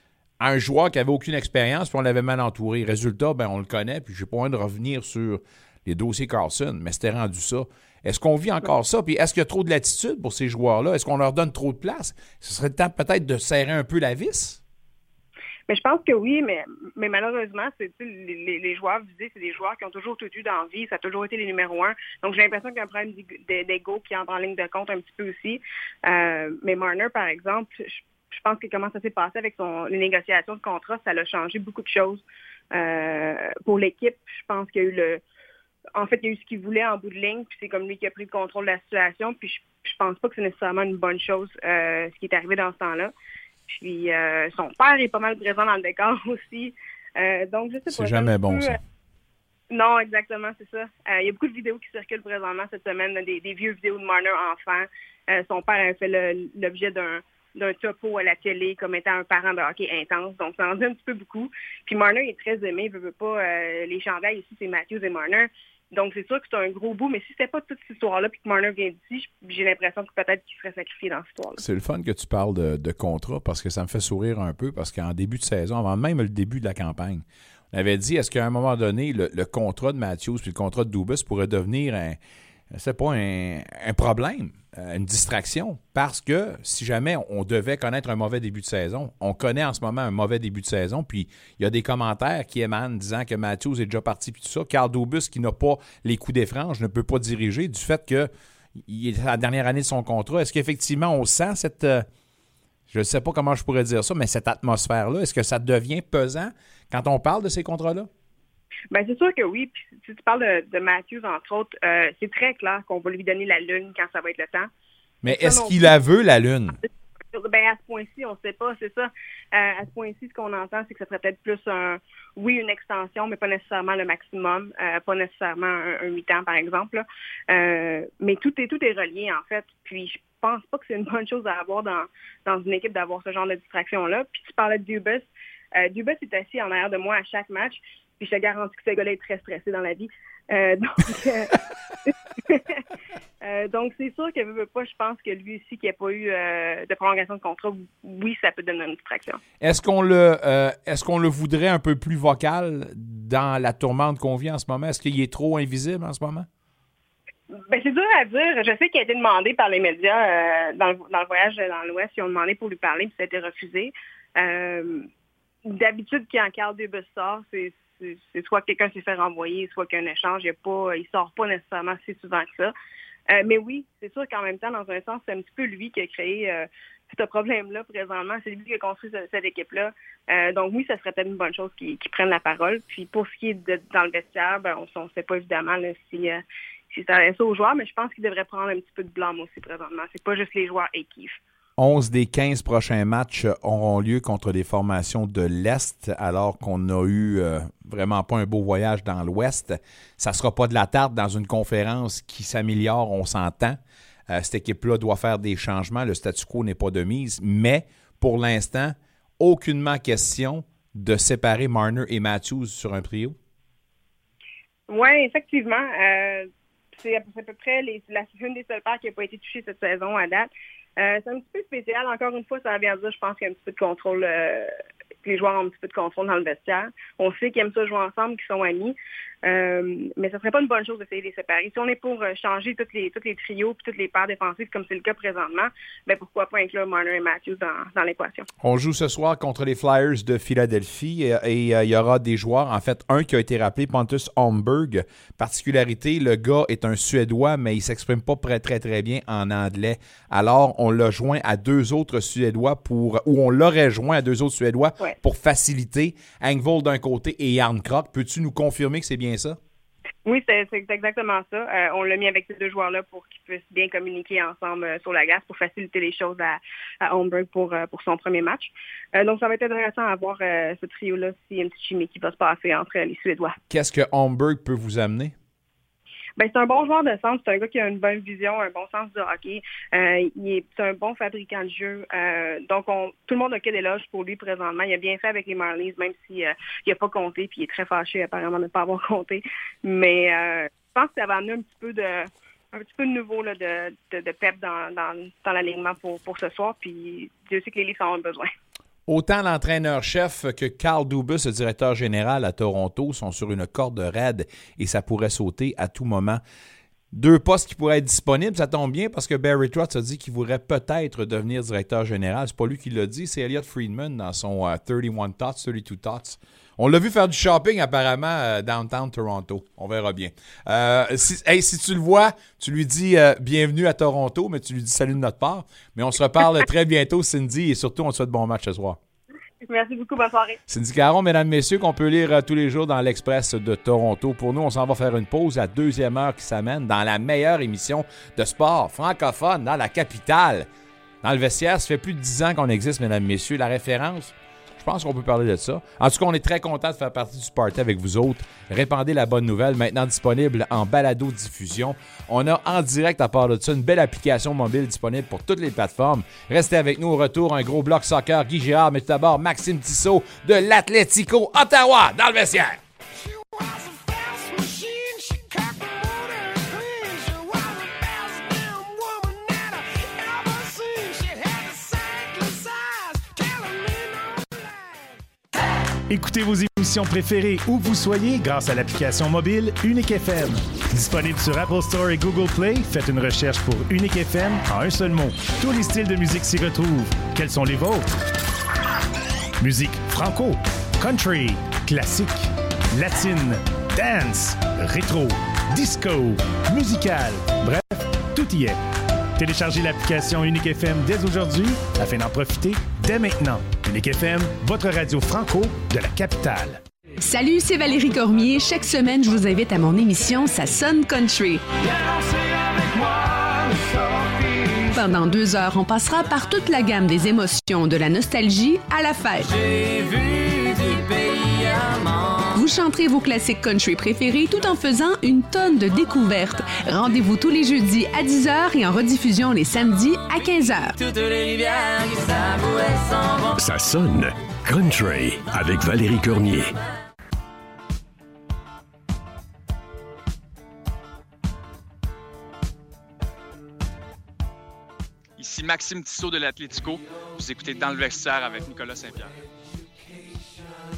à un joueur qui avait aucune expérience, puis on l'avait mal entouré. Résultat, ben on le connaît, puis j'ai pas envie de revenir sur les dossiers Carlson, mais c'était rendu ça. Est-ce qu'on vit encore ça? Puis est-ce qu'il y a trop de latitude pour ces joueurs-là? Est-ce qu'on leur donne trop de place? Ce serait le temps peut-être de serrer un peu la vis? Mais je pense que oui, mais, mais malheureusement, c'est les, les- joueurs visés, c'est des joueurs qui ont toujours tout eu dans la vie, ça a toujours été les numéros un. Donc j'ai l'impression qu'il y a un problème d'ego- d'e- d'ego qui entre en ligne de compte un petit peu aussi. Euh, mais Marner, par exemple, je, je pense que comment ça s'est passé avec son, les négociations de contrat, ça a changé beaucoup de choses euh, pour l'équipe. Je pense qu'il y a eu le en fait, il y a eu ce qu'il voulait en bout de ligne, puis c'est comme lui qui a pris le contrôle de la situation, puis je, je pense pas que c'est nécessairement une bonne chose euh, ce qui est arrivé dans ce temps-là. Puis euh, son père est pas mal présent dans le décor aussi. Euh, donc, je sais pas. C'est jamais bon, peu, ça. euh, non, exactement, c'est ça. Il y a beaucoup de vidéos qui circulent présentement cette semaine, des, des vieux vidéos de Marner enfant. Son père a fait l'objet d'un d'un topo à la télé comme étant un parent de hockey intense. Donc, ça en dit un petit peu beaucoup. Puis Marner est très aimé, veut, veut pas. euh, les chandails ici, c'est Matthews et Marner. Donc, c'est sûr que c'est un gros bout, mais si c'était pas toute cette histoire-là, puis que Marner vient d'ici, j'ai l'impression que peut-être qu'il serait sacrifié dans cette histoire-là. C'est le fun que tu parles de, contrat parce que ça me fait sourire un peu parce qu'en début de saison, avant même le début de la campagne, on avait dit est-ce qu'à un moment donné, le, le contrat de Matthews puis le contrat de Dubus pourrait devenir un, c'est pas un, problème, euh, une distraction, parce que si jamais on devait connaître un mauvais début de saison, on connaît en ce moment un mauvais début de saison, puis il y a des commentaires qui émanent disant que Matthews est déjà parti, puis tout ça. Carl Dubus, qui n'a pas les coups des franges, ne peut pas diriger du fait que il est la dernière année de son contrat. Est-ce qu'effectivement on sent cette, euh, je ne sais pas comment je pourrais dire ça, mais cette atmosphère-là, est-ce que ça devient pesant quand on parle de ces contrats-là? Ben, c'est sûr que oui. Puis, si tu parles de, de Matthews, entre autres, euh, c'est très clair qu'on va lui donner la lune quand ça va être le temps. Mais est-ce qu'il la veut, la Lune? Ben, à ce point-ci, on ne sait pas, c'est ça. Euh, à ce point-ci, ce qu'on entend, c'est que ça serait peut-être plus un, oui, une extension, mais pas nécessairement le maximum, euh, pas nécessairement un, 8 ans, par exemple. Euh, mais tout est, tout est relié, en fait. Puis, je pense pas que c'est une bonne chose à avoir dans, dans une équipe d'avoir ce genre de distraction-là. Puis, tu parlais de Dubus. Euh, Dubus est assis en arrière de moi à chaque match. Puis, je te garantis que ce gars-là est très stressé dans la vie. Euh, donc, euh, euh, donc, c'est sûr que veut, veut pas, je pense que lui aussi, qui n'a pas eu euh, de prolongation de contrat, oui, ça peut donner une distraction. Est-ce qu'on le, est-ce qu'on le voudrait un peu plus vocal dans la tourmente qu'on vit en ce moment? Est-ce qu'il est trop invisible en ce moment? Ben, c'est dur à dire. Je sais qu'il a été demandé par les médias dans, le, dans le voyage dans l'Ouest. Ils ont demandé pour lui parler, puis ça a été refusé. D'habitude, quand Carl Dubus sort, c'est c'est- soit quelqu'un s'est fait renvoyer, soit qu'il y a un échange. Il il sort pas nécessairement si souvent que ça. Euh, mais oui, c'est sûr qu'en même temps, dans un sens, c'est un petit peu lui qui a créé euh, ce problème-là présentement. C'est lui qui a construit ce- cette équipe-là. Euh, donc oui, ça serait peut-être une bonne chose qu'il qu'il prenne la parole. Puis pour ce qui est dans le vestiaire, ben, on ne sait pas évidemment si, si ça ça aux joueurs, mais je pense qu'il devrait prendre un petit peu de blâme aussi présentement. C'est pas juste les joueurs et kiff. 11 des 15 prochains matchs auront lieu contre des formations de l'Est, alors qu'on a eu euh, vraiment pas un beau voyage dans l'Ouest. Ça sera pas de la tarte dans une conférence qui s'améliore, on s'entend. Euh, cette équipe-là doit faire des changements. Le statu quo n'est pas de mise, mais pour l'instant, aucunement question de séparer Marner et Matthews sur un trio. Oui, effectivement. Euh, c'est à peu près la, une des seules paires qui n'a pas été touchée cette saison à date. Euh, c'est un petit peu spécial. Encore une fois, ça vient dire, je pense qu'il y a un petit peu de contrôle, euh, que les joueurs ont un petit peu de contrôle dans le vestiaire. On sait qu'ils aiment ça jouer ensemble, qu'ils sont amis. Euh, mais ce serait pas une bonne chose d'essayer de les séparer. Si on est pour euh, changer tous les, tous les trios puis toutes les paires défensives comme c'est le cas présentement, ben pourquoi pas inclure Marner et Matthews dans, dans l'équation? On joue ce soir contre les Flyers de Philadelphie et, et, euh, il y aura des joueurs, en fait, un qui a été rappelé, Pontus Holmberg. Particularité, le gars est un Suédois, mais il s'exprime pas très, très, très bien en anglais. Alors, on l'a joint à deux autres Suédois pour, ou on l'aurait joint à deux autres Suédois Ouais. pour faciliter. Engvall d'un côté et Yarn. Peux-tu nous confirmer que c'est bien ça? Oui, c'est exactement ça. Euh, on l'a mis avec ces deux joueurs-là pour qu'ils puissent bien communiquer ensemble euh, sur la glace pour faciliter les choses à, à Holmberg pour, euh, pour son premier match. Donc, ça va être intéressant à voir ce trio-là s'il y a une petite chimie qui va se passer entre les Suédois. Qu'est-ce que Holmberg peut vous amener? Ben, c'est un bon joueur de centre. C'est un gars qui a une bonne vision, un bon sens du hockey. Euh, il est c'est un bon fabricant de jeu. Euh, donc, on, tout le monde a quel éloge pour lui présentement. Il a bien fait avec les Marlies, même s'il euh, il a pas compté, puis il est très fâché apparemment de ne pas avoir compté. Mais euh, je pense que ça va amener un petit peu de un petit peu de nouveau là, de, de, pep dans, dans, l'alignement pour, pour ce soir. Puis Dieu sait que les en ont besoin. Autant l'entraîneur-chef que Carl Dubus, le directeur général à Toronto, sont sur une corde raide et ça pourrait sauter à tout moment. Deux postes qui pourraient être disponibles, ça tombe bien parce que Barry Trotz a dit qu'il voudrait peut-être devenir directeur général. C'est pas lui qui l'a dit, c'est Elliot Friedman dans son euh, 31 Thoughts, 32 Thoughts. On l'a vu faire du shopping apparemment euh, downtown Toronto. On verra bien. Euh, si, hey, si tu le vois, tu lui dis euh, bienvenue à Toronto, mais tu lui dis salut de notre part. Mais on se reparle très bientôt, Cindy, et surtout on te souhaite bon match ce soir. Merci beaucoup. Bonne soirée. Cindy Caron, mesdames, messieurs, qu'on peut lire tous les jours dans l'Express de Toronto. Pour nous, on s'en va faire une pause à deuxième heure qui s'amène dans la meilleure émission de sport francophone dans la capitale. Dans le vestiaire, ça fait plus de dix ans qu'on existe, mesdames, messieurs. La référence, je pense qu'on peut parler de ça. En tout cas, on est très content de faire partie du party avec vous autres. Répandez la bonne nouvelle, maintenant disponible en balado-diffusion. On a en direct, à part de ça, une belle application mobile disponible pour toutes les plateformes. Restez avec nous au retour, un gros bloc soccer, Guy Girard, mais tout d'abord Maxime Tissot de l'Atlético Ottawa dans le vestiaire. Écoutez vos émissions préférées où vous soyez grâce à l'application mobile Unique FM. Disponible sur Apple Store et Google Play, faites une recherche pour Unique FM en un seul mot. Tous les styles de musique s'y retrouvent. Quels sont les vôtres? Musique franco, country, classique, latine, dance, rétro, disco, musical, bref, tout y est. Téléchargez l'application Unique FM dès aujourd'hui afin d'en profiter dès maintenant. Unique FM, votre radio franco de la capitale. Salut, c'est Valérie Cormier. Chaque semaine, je vous invite à mon émission Ça sonne country. Pendant deux heures, on passera par toute la gamme des émotions, de la nostalgie à la fête. Vous chanterez vos classiques country préférés tout en faisant une tonne de découvertes. Rendez-vous tous les jeudis à 10h et en rediffusion les samedis à 15h. Ça sonne Country avec Valérie Cormier. Ici Maxime Tissot de l'Atlético. Vous écoutez Dans le vestiaire avec Nicolas Saint-Pierre.